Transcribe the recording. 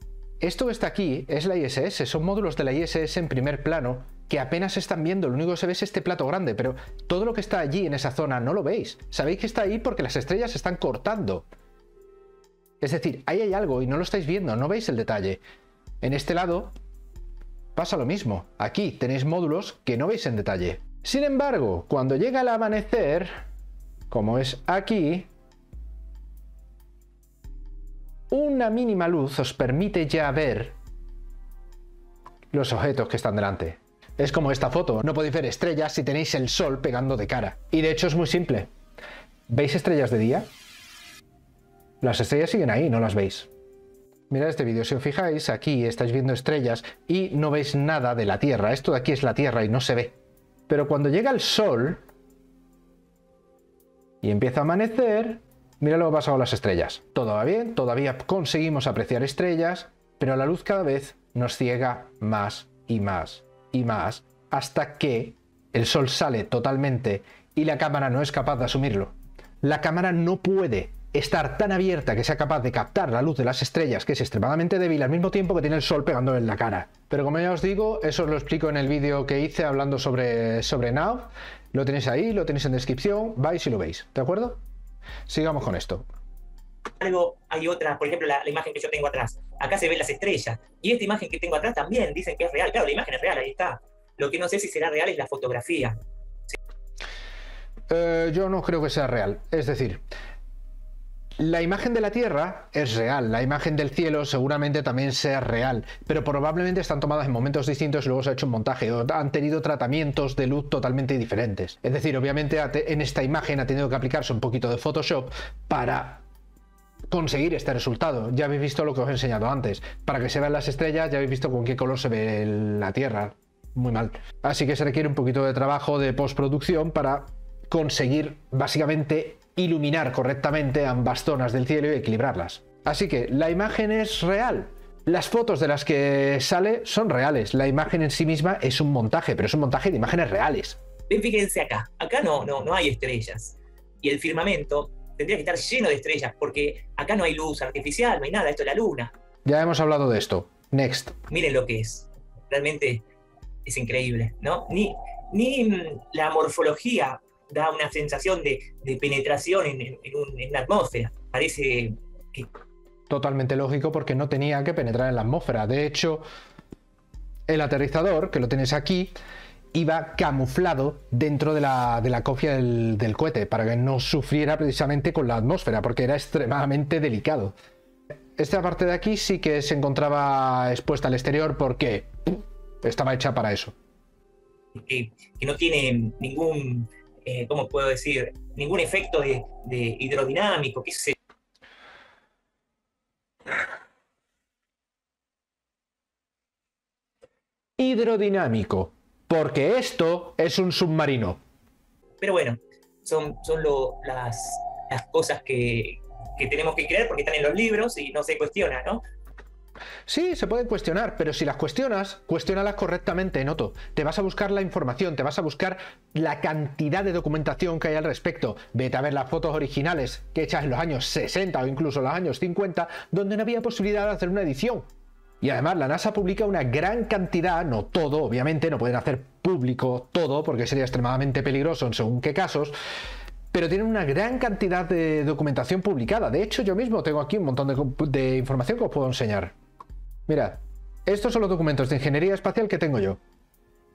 Esto que está aquí es la ISS, son módulos de la ISS en primer plano que apenas están viendo, lo único que se ve es este plato grande, pero todo lo que está allí en esa zona no lo veis. Sabéis que está ahí porque las estrellas se están cortando. Es decir, ahí hay algo y no lo estáis viendo, no veis el detalle. En este lado pasa lo mismo. Aquí tenéis módulos que no veis en detalle. Sin embargo, cuando llega el amanecer, como es aquí, una mínima luz os permite ya ver los objetos que están delante. Es como esta foto, no podéis ver estrellas si tenéis el sol pegando de cara. Y de hecho es muy simple. ¿Veis estrellas de día? Las estrellas siguen ahí, no las veis. Mirad este vídeo, si os fijáis, aquí estáis viendo estrellas y no veis nada de la Tierra. Esto de aquí es la Tierra y no se ve. Pero cuando llega el sol y empieza a amanecer, mira lo que ha pasado las estrellas. Todo va bien, todavía conseguimos apreciar estrellas, pero la luz cada vez nos ciega más y más y más hasta que el sol sale totalmente y la cámara no es capaz de asumirlo. La cámara no puede estar tan abierta que sea capaz de captar la luz de las estrellas, que es extremadamente débil al mismo tiempo que tiene el sol pegándole en la cara. Pero como ya os digo, eso os lo explico en el vídeo que hice hablando sobre, sobre Now. Lo tenéis ahí, lo tenéis en descripción, vais y lo veis, ¿de acuerdo? Sigamos con esto. Algo, hay otra, por ejemplo, la, imagen que yo tengo atrás. Acá se ven las estrellas. Y esta imagen que tengo atrás también dicen que es real. Claro, la imagen es real, ahí está. Lo que no sé si será real es la fotografía. Eh, yo no creo que sea real. Es decir, la imagen de la Tierra es real, la imagen del cielo seguramente también sea real, pero probablemente están tomadas en momentos distintos y luego se ha hecho un montaje o han tenido tratamientos de luz totalmente diferentes. Es decir, obviamente en esta imagen ha tenido que aplicarse un poquito de Photoshop para conseguir este resultado. Ya habéis visto lo que os he enseñado antes. Para que se vean las estrellas, ya habéis visto con qué color se ve la Tierra. muy mal. Así que se requiere un poquito de trabajo de postproducción para conseguir básicamente iluminar correctamente ambas zonas del cielo y equilibrarlas. Así que la imagen es real. Las fotos de las que sale son reales. La imagen en sí misma es un montaje, pero es un montaje de imágenes reales. Ven, fíjense acá. Acá no, no, no hay estrellas. Y el firmamento tendría que estar lleno de estrellas, porque acá no hay luz artificial, no hay nada, esto es la luna. Ya hemos hablado de esto. Next. Miren lo que es. Realmente es increíble, ¿no? Ni, ni la morfología da una sensación de, penetración en, una atmósfera. Parece que... Totalmente lógico porque no tenía que penetrar en la atmósfera. De hecho, el aterrizador, que lo tienes aquí, iba camuflado dentro de la, de la cofia del, del, cohete para que no sufriera precisamente con la atmósfera, porque era extremadamente delicado. Esta parte de aquí sí que se encontraba expuesta al exterior porque estaba hecha para eso. Que, no tiene ningún, eh, ¿cómo puedo decir? Ningún efecto de, hidrodinámico, qué sé Hidrodinámico, porque esto es un submarino. Pero bueno, son, son las, las cosas que, que tenemos que creer porque están en los libros y no se cuestiona, ¿no? Sí, se pueden cuestionar, pero si las cuestionas, cuestiónalas correctamente, Noto. Te vas a buscar la información, te vas a buscar la cantidad de documentación que hay al respecto. Vete a ver las fotos originales que hechas en los años 60 o incluso los años 50, donde no había posibilidad de hacer una edición. Y además la NASA publica una gran cantidad, no todo, obviamente, no pueden hacer público todo porque sería extremadamente peligroso en según qué casos, pero tienen una gran cantidad de documentación publicada. De hecho, yo mismo tengo aquí un montón de, información que os puedo enseñar. Mirad, estos son los documentos de ingeniería espacial que tengo yo.